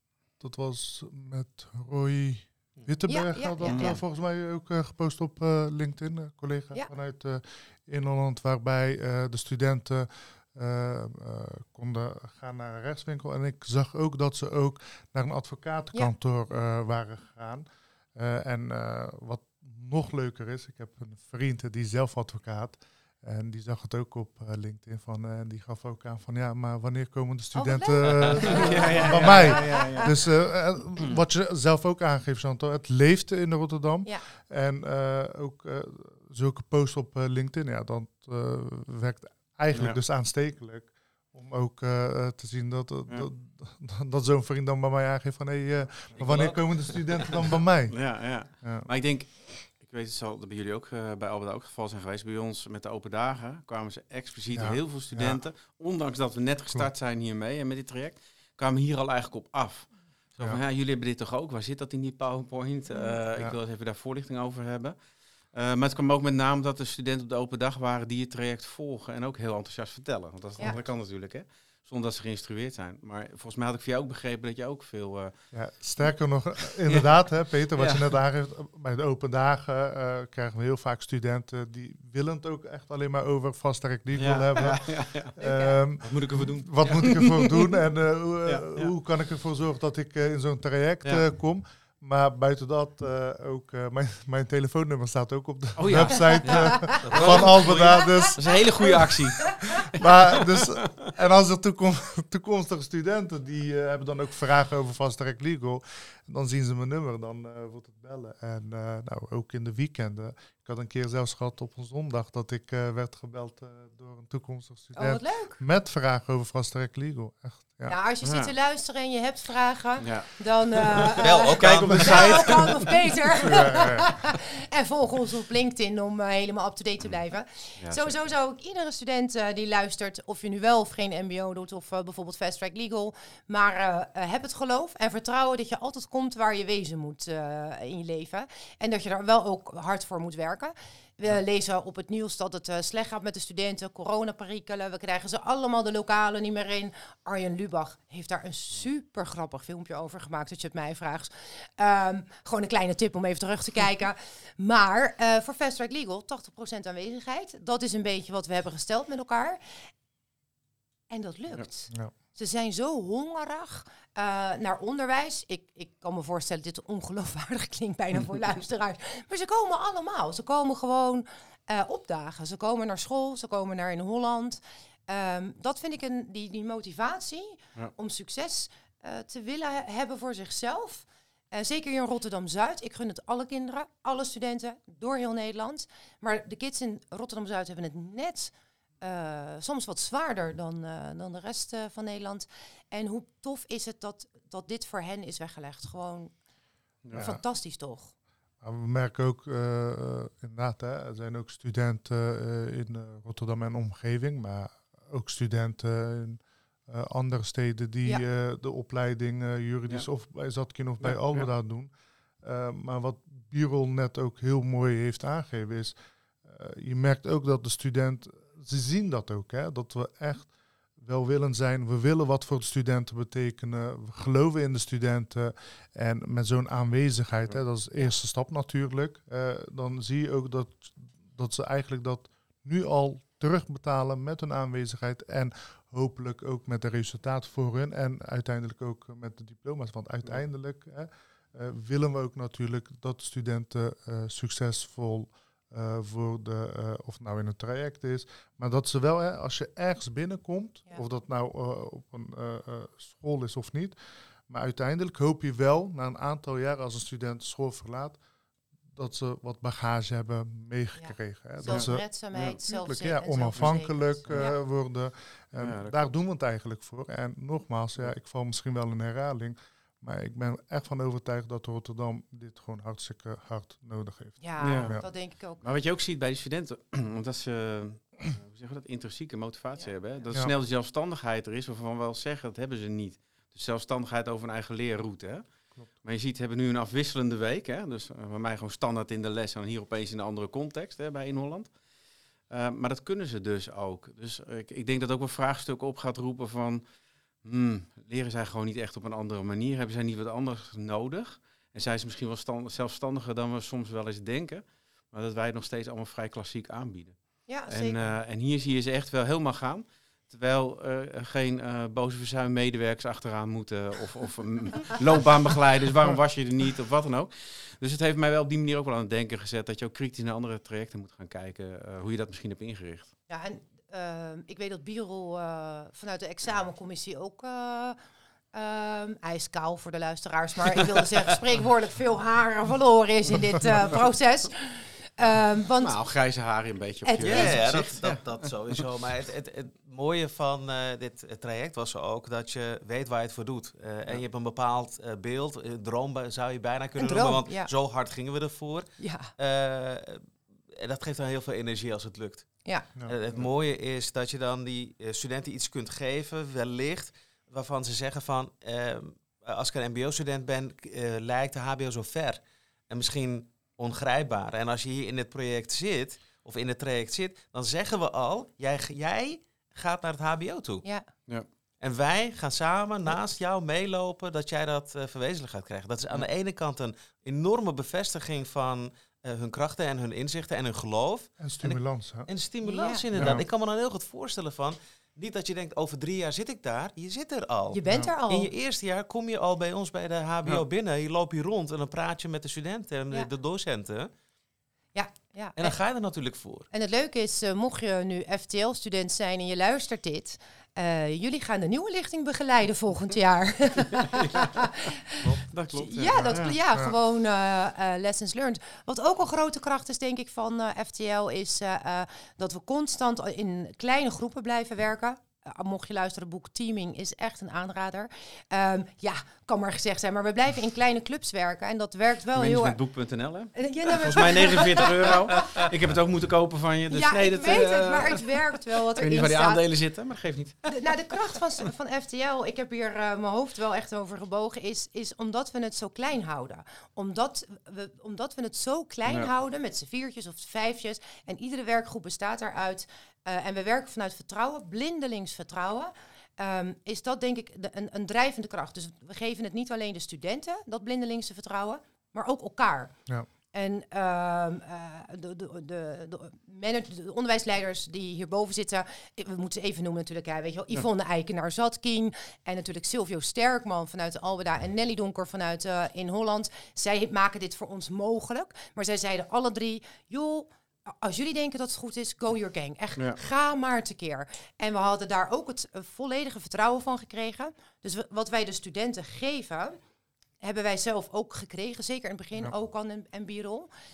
dat was met Roy Wittenberg. Ja, ja, dat volgens mij ook uh, gepost op uh, LinkedIn. collega vanuit Inland, waarbij de studenten konden gaan naar een rechtswinkel. En ik zag ook dat ze ook naar een advocatenkantoor waren gegaan. en wat nog leuker is, ik heb een vriend die zelf advocaat en die zag het ook op uh, LinkedIn van, en uh, die gaf ook aan van ja, maar wanneer komen de oh, studenten ja, ja, van mij? Dus eh, wat je zelf ook aangeeft, Chantal, het leeft in Rotterdam. En ook zulke posts op LinkedIn, ja, dat werkt eigenlijk dus aanstekelijk. Om ook te zien dat, dat, dat, zo'n vriend dan bij mij aangeeft van hé, hey, maar wanneer komen de studenten dan bij mij? Ja, ja. Maar ik denk, ik weet, het zal bij jullie ook uh, bij Albert ook het geval zijn geweest. Bij ons met de open dagen kwamen ze expliciet heel veel studenten, ondanks dat we net gestart zijn hiermee en met dit traject, kwamen hier al eigenlijk op af. Zo van, ja, jullie hebben dit toch ook? Waar zit dat in die PowerPoint? Uh, ik wil eens even daar voorlichting over hebben. Uh, maar het kwam ook met name dat de studenten op de open dag waren die het traject volgen en ook heel enthousiast vertellen. Want dat is de andere kant natuurlijk. Hè? zonder dat ze geïnstrueerd zijn. Maar volgens mij had ik via jou ook begrepen dat je ook veel... Uh... Ja, sterker nog, inderdaad, hè, Peter, wat je net aangeeft, bij de open dagen uh, krijgen we heel vaak studenten die willen het ook echt alleen maar over vast legal ja, hebben. Um, wat moet ik ervoor doen? Wat moet ik ervoor doen en uh, hoe, hoe, kan ik ervoor zorgen dat ik in zo'n traject kom? Maar buiten dat, uh, ook uh, mijn, mijn telefoonnummer staat ook op de oh, ja. website uh, van Albeda. Dus. Dat is een hele goede actie. maar, dus, en als er toekom toekomstige studenten, die hebben dan ook vragen over Fast Track Legal. Dan zien ze mijn nummer, dan wordt het bellen. En nou, ook in de weekenden. Ik had een keer zelfs gehad op een zondag dat ik werd gebeld door een toekomstige oh, student. Oh, leuk. Met vragen over Fast Track Legal. Echt. Ja. Nou, als je zit te luisteren en je hebt vragen, dan... Uh, Bel ook kijk op de site. Kan of beter. en volg ons op LinkedIn om uh, helemaal up-to-date te blijven. Sowieso zou ik iedere student uh, die luistert, of je nu wel of geen mbo doet, of bijvoorbeeld Fast Track Legal, maar heb het geloof en vertrouwen dat je altijd komt waar je wezen moet in je leven. En dat je daar wel ook hard voor moet werken. We lezen op het nieuws dat het uh, slecht gaat met de studenten, coronaperikelen. We krijgen ze allemaal de lokalen niet meer in. Arjen Lubach heeft daar een super grappig filmpje over gemaakt, dat je het mij vraagt. Um, gewoon een kleine tip om even terug te kijken. Maar uh, voor Fast Track Legal, 80% aanwezigheid. Dat is een beetje wat we hebben gesteld met elkaar. En dat lukt. Ja. Ze zijn zo hongerig uh, naar onderwijs. Ik, ik kan me voorstellen, dit ongeloofwaardig klinkt bijna voor luisteraars. Maar ze komen allemaal. Ze komen gewoon uh, opdagen. Ze komen naar school, ze komen naar in Holland. Um, dat vind ik een, die, die motivatie om succes uh, te willen hebben voor zichzelf. zeker hier in Rotterdam-Zuid. Ik gun het alle kinderen, alle studenten, door heel Nederland. Maar de kids in Rotterdam-Zuid hebben het net uh, soms wat zwaarder dan, uh, dan de rest uh, van Nederland. En hoe tof is het dat, dat dit voor hen is weggelegd? Gewoon ja. fantastisch toch? we merken ook inderdaad, hè, er zijn ook studenten in Rotterdam en omgeving, maar ook studenten in andere steden die ja. de opleiding juridisch of bij Zatkin of bij Almeda doen. maar wat Birol net ook heel mooi heeft aangegeven is, je merkt ook dat de student ze zien dat ook, hè, dat we echt welwillend zijn. We willen wat voor de studenten betekenen. We geloven in de studenten. En met zo'n aanwezigheid, hè, dat is de eerste stap natuurlijk. Uh, dan zie je ook dat, dat ze eigenlijk dat nu al terugbetalen met hun aanwezigheid. En hopelijk ook met de resultaten voor hun. En uiteindelijk ook met de diploma's. Want uiteindelijk hè, uh, willen we ook natuurlijk dat studenten uh, succesvol uh, voor de, uh, of het nou in een traject is. Maar dat ze wel, hè, als je ergens binnenkomt, of dat nou uh, op een school is of niet. Maar uiteindelijk hoop je wel, na een aantal jaar als een student de school verlaat, dat ze wat bagage hebben meegekregen. Ja. Dat ze ja, ja, onafhankelijk worden. En daar doen we het eigenlijk voor. En nogmaals, ja, ik val misschien wel in herhaling. Maar ik ben echt van overtuigd dat Rotterdam dit gewoon hartstikke hard nodig heeft. Ja, dat denk ik ook. Maar wat je ook ziet bij de studenten, omdat ze uh, hoe zeggen dat, intrinsieke motivatie hebben. Hè? Dat snel de zelfstandigheid er is, waarvan we wel zeggen, dat hebben ze niet. Dus zelfstandigheid over een eigen leerroute. Hè? Klopt. Maar je ziet, hebben nu een afwisselende week. Hè? Dus uh, bij mij gewoon standaard in de les en hier opeens in een andere context hè, bij In Holland. Uh, maar dat kunnen ze dus ook. Dus ik, ik denk dat ook een vraagstuk op gaat roepen van hmm, leren zij gewoon niet echt op een andere manier? Hebben zij niet wat anders nodig? En zijn ze misschien wel stand, zelfstandiger dan we soms wel eens denken, maar dat wij het nog steeds allemaal vrij klassiek aanbieden. Ja, en, uh, en hier zie je ze echt wel helemaal gaan. Terwijl er uh, geen uh, boze verzuimmedewerkers achteraan moeten of, of loopbaanbegeleiders, waarom was je er niet of wat dan ook. Dus het heeft mij wel op die manier ook wel aan het denken gezet dat je ook kritisch naar andere trajecten moet gaan kijken, hoe je dat misschien hebt ingericht. Ja, en ik weet dat Birol uh, vanuit de examencommissie ook uh, ijskaal voor de luisteraars, maar ik wilde zeggen spreekwoordelijk veel haren verloren is in dit uh, proces. Um, want nou, grijze haren een beetje op je ja, ja, dat, dat, dat, sowieso. Maar het, het, het mooie van uh, dit traject was ook dat je weet waar je het voor doet. Uh, ja. En je hebt een bepaald uh, beeld, een droom zou je bijna kunnen droom, noemen, want ja. zo hard gingen we ervoor. Ja. en dat geeft dan heel veel energie als het lukt. Ja. het mooie is dat je dan die uh, studenten iets kunt geven, wellicht, waarvan ze zeggen van, uh, als ik een mbo-student ben, uh, lijkt de hbo zo ver. En misschien ongrijpbaar. En als je hier in het project zit, of in het traject zit, dan zeggen we al, jij, jij gaat naar het hbo toe. Ja. ja. En wij gaan samen naast jou meelopen dat jij dat uh, verwezenlijk gaat krijgen. Dat is aan de ene kant een enorme bevestiging van uh, hun krachten en hun inzichten en hun geloof. En stimulans. En, en stimulans ja. inderdaad. Ik kan me dan heel goed voorstellen van... Niet dat je denkt, over drie jaar zit ik daar. Je zit er al. Je bent er al. In je eerste jaar kom je al bij ons bij de HBO binnen. Je loopt hier rond en dan praat je met de studenten en de docenten. Ja, ja. En dan ga je er natuurlijk voor. En het leuke is, uh, mocht je nu FTL-student zijn en je luistert dit... Uh, jullie gaan de nieuwe lichting begeleiden volgend jaar. dat klopt. Ja, dat, ja, ja gewoon uh, lessons learned. Wat ook een grote kracht is, denk ik, van FTL... is dat we constant in kleine groepen blijven werken. Mocht je luisteren, boek Teaming is echt een aanrader. Um, ja, kan maar gezegd zijn. Maar we blijven in kleine clubs werken. En dat werkt wel heel erg. Boek.nl, hè? Ja, nou, Volgens mij 49 euro. Ik heb het ook moeten kopen van je. Dus ja, nee, ik dat, weet uh, het, maar het werkt wel. Wat ik weet niet waar die aandelen zitten, maar dat geeft niet. De, nou, de kracht van, van FTL, ik heb hier mijn hoofd wel echt over gebogen, is, is omdat we het zo klein houden. Omdat we, omdat we het zo klein ja. houden, met z'n viertjes of vijfjes. En iedere werkgroep bestaat daaruit. Uh, en we werken vanuit vertrouwen, blindelings vertrouwen. Um, is dat denk ik de, een, een, drijvende kracht. Dus we geven het niet alleen de studenten, dat blindelingse vertrouwen, maar ook elkaar. Ja. En um, uh, de, de, de, de, manager, de onderwijsleiders die hierboven zitten, we moeten ze even noemen natuurlijk, hè, weet je wel, Yvonne ja. Eikenaar Zatkin en natuurlijk Silvio Sterkman vanuit Albeda en Nelly Donker vanuit uh, in Holland. Zij maken dit voor ons mogelijk, maar zij zeiden alle drie, joh, als jullie denken dat het goed is, go your gang. Echt, ja. ga maar tekeer. En we hadden daar ook het uh, volledige vertrouwen van gekregen. Dus wat wij de studenten geven, hebben wij zelf ook gekregen. Zeker in het begin, ja. ook aan en, en Birol.